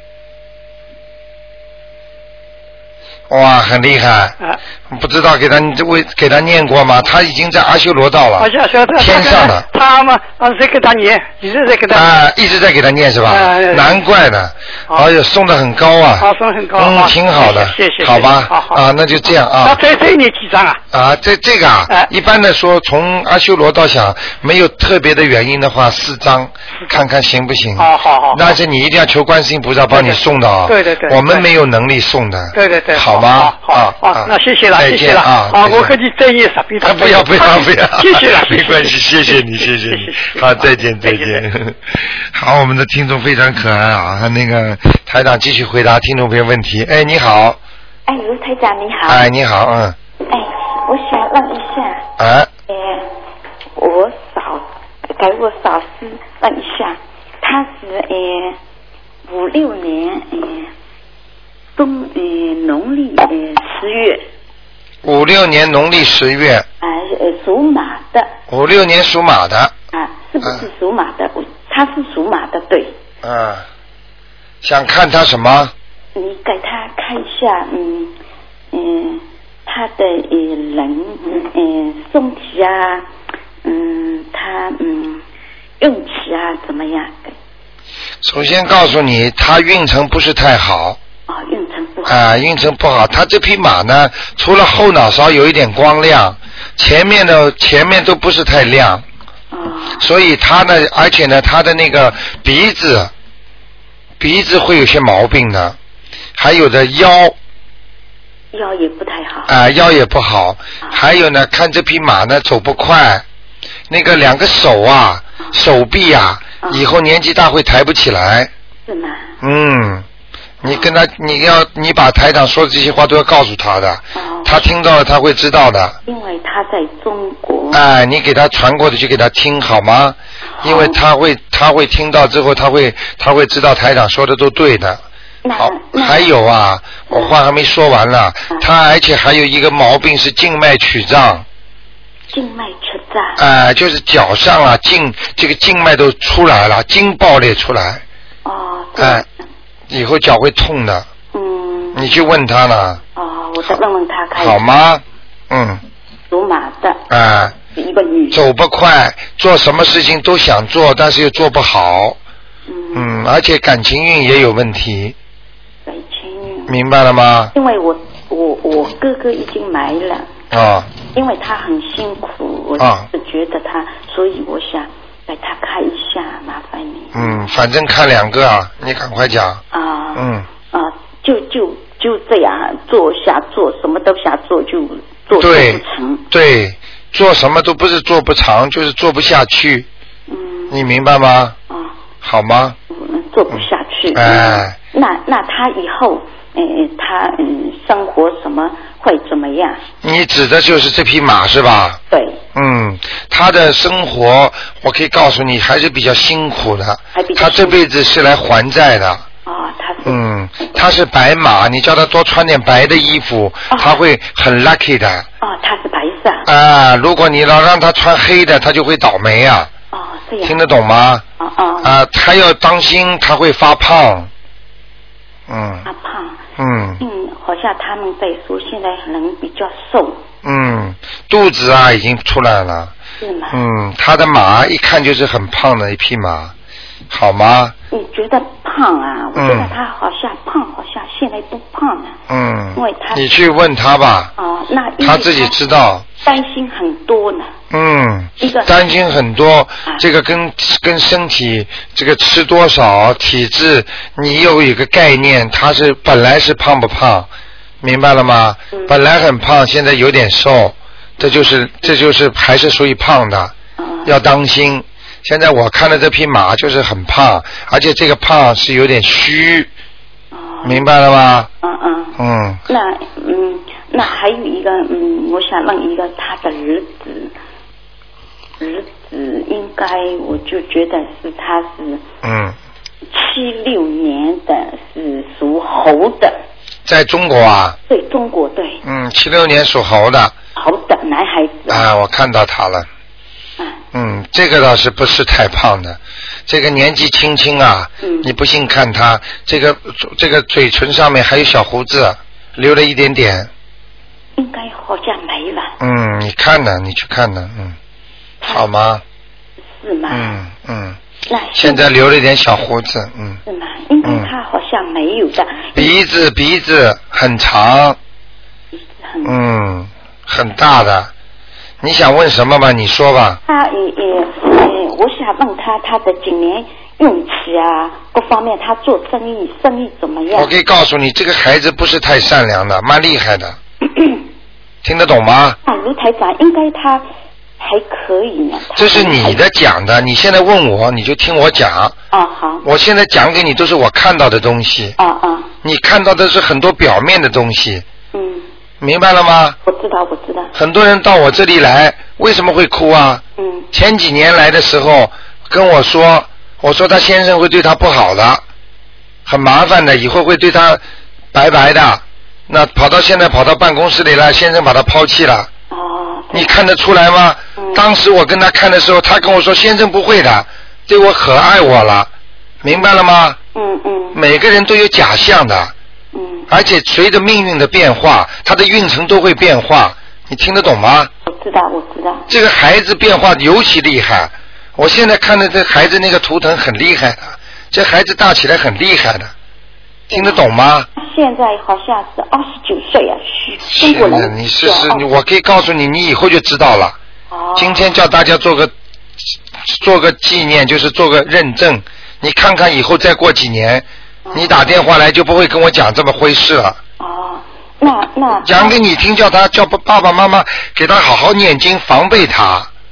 哇，很厉害。啊，不知道给他你这为给他念过吗？他已经在阿修罗道了。而且晓得啊天上的他们啊，在给他念，一直在给他念，啊，一直在给他念是吧？哎哎哎难怪呢，好哎呦，送的很高啊，啊，分很高，嗯，啊挺好的，谢谢谢谢，好吧，好好啊，那就这样那啊。再再念几张啊？啊，这这个啊，哎一般的说，从阿修罗到想没有特别的原因的话，四张看看行不行？哦好好好，但是你一定要求观世音菩萨帮你对对送的啊。对对对我们对没有能力送的。对对对，好吗？好好，啊好，那谢谢了，再谢谢见了，啊！好，再见我和你再念十遍啊，钟。不要不要不要，谢谢了，没关系，谢谢你，谢谢谢谢你，谢好，好再见再见见。 好，我们的听众非常可爱啊，那个台长继续回答听众朋友问题。哎，你好，哎，卢台长你好。哎，你好，嗯，哎，我想问一下，哎，呃，我嫂给我嫂子问一下，她是呃五六年呃冬呃农历呃十月五六年农历十月，啊呃属马的五六年属马的，啊，是不是属马的？我她是属马的，对。嗯，想看他什么？你给她看一下，嗯嗯，她的呃人嗯身体啊，嗯，她嗯运气啊怎么样？首先告诉你，他运程不是太好啊、哦，运程不好。啊，运程不好。他这匹马呢，除了后脑勺有一点光亮，前面的前面都不是太亮。哦所以他呢，而且呢，他的那个鼻子，鼻子会有些毛病的，还有的腰腰也不太好。啊、腰也不好，还有呢，看这匹马呢走不快，那个两个手啊，手臂啊，以后年纪大会抬不起来，是吗？嗯。你跟他，你要你把台长说的这些话都要告诉他的，哦，他听到了他会知道的。因为他在中国。哎，你给他传过的去给他听好吗？因为他会他会听到之后，他会他会知道台长说的都对的。那好，那还有啊，我话还没说完呢。嗯他而且还有一个毛病是静脉曲张，静脉曲张。哎、就是脚上啊静这个静脉都出来了，筋爆裂出来，哦，对。哎、以后脚会痛的。嗯。你去问他呢，哦，我再问问他看。好？吗？嗯，属马的哎、是一个女。走不快，做什么事情都想做，但是又做不好。嗯。嗯，而且感情运也有问题，在前女。明白了吗？因为我我我哥哥已经埋了，啊、因为他很辛苦，我啊是觉得他，所以我想给他看一下，麻烦你。嗯，反正看两个啊，你赶快讲。啊。嗯，啊，就就就这样做瞎做，什么都瞎做，就做做对不成。对，做什么都不是做不长，就是做不下去。嗯，你明白吗？啊、好吗？嗯，做不下去。哎，那那他以后，嗯、他嗯，生活什么会怎么样？你指的就是这匹马是吧？对，嗯，他的生活我可以告诉你，还是比较辛苦的还比。较他这辈子是来还债的。啊、他是嗯，他是白马，你叫他多穿点白的衣服，哦他会很 lucky 的。啊、他是白色啊，如果你老让他穿黑的，他就会倒霉啊。啊、这样听得懂吗？啊啊，啊，他要当心，他会发胖。嗯他胖，嗯嗯，好像他们在说现在人比较瘦，嗯，肚子啊已经出来了。是吗？嗯，他的马一看就是很胖的一匹马，好吗？你觉得胖啊？我觉得嗯他好像胖，好像现在不胖了、嗯因为他，你去问他吧，啊、那因为他自己知道。担心很多呢，嗯，一个担心很多，这个跟跟身体这个吃多少体质，你有一个概念，他是本来是胖不胖，明白了吗？本来很胖，现在有点瘦，这就是这就是还是属于胖的，呃要当心。现在我看的这匹马就是很胖，而且这个胖是有点虚，明白了吗？嗯哦嗯，嗯，那嗯，那还有一个嗯，我想问一个他的儿子，儿子应该我就觉得是他是嗯，七六年的，是属猴的，在中国啊，对中国对嗯，七六年属猴的，猴的男孩子啊啊，我看到他了。嗯，这个倒是不是太胖的，这个年纪轻轻啊，你不信看他这个这个嘴唇上面还有小胡子，留了一点点。应该好像没了，嗯，你看呢，你去看呢，嗯，好吗？是吗？嗯嗯，那现在留了一点小胡子，嗯，是吗？应该他好像没有的，鼻子鼻子很长，嗯，很大的。你想问什么吗？你说吧。他也也也，我想问他他的今年运气啊，各方面他做生意生意怎么样？我可以告诉你，这个孩子不是太善良的，蛮厉害的。听得懂吗？ 啊，卢台长，应该他还可以呢。这是你的讲的，你现在问我，你就听我讲。啊，好，我现在讲给你都是我看到的东西。啊啊，你看到的是很多表面的东西，嗯，明白了吗？我知道，我知道，很多人到我这里来，为什么会哭啊？嗯。前几年来的时候跟我说，我说他先生会对他不好的，很麻烦的，以后会对他白白的。那跑到现在跑到办公室里来，先生把他抛弃了。哦你看得出来吗？当时我跟他看的时候，他跟我说先生不会的，对我可爱我了，明白了吗？嗯嗯。每个人都有假象的。嗯。而且随着命运的变化，他的运程都会变化，你听得懂吗？我知道，我知道，这个孩子变化尤其厉害。我现在看的这孩子那个图腾很厉害的，这孩子大起来很厉害的，听得懂吗？现在好像是二十九岁啊，是现中国在人。你试试，你我可以告诉你，你以后就知道了。哦今天叫大家做个做个纪念，就是做个认证。你看看以后再过几年，你打电话来就不会跟我讲这么回事了。哦那那讲给你听，叫他叫爸爸爸妈妈给他好好念经，防备他。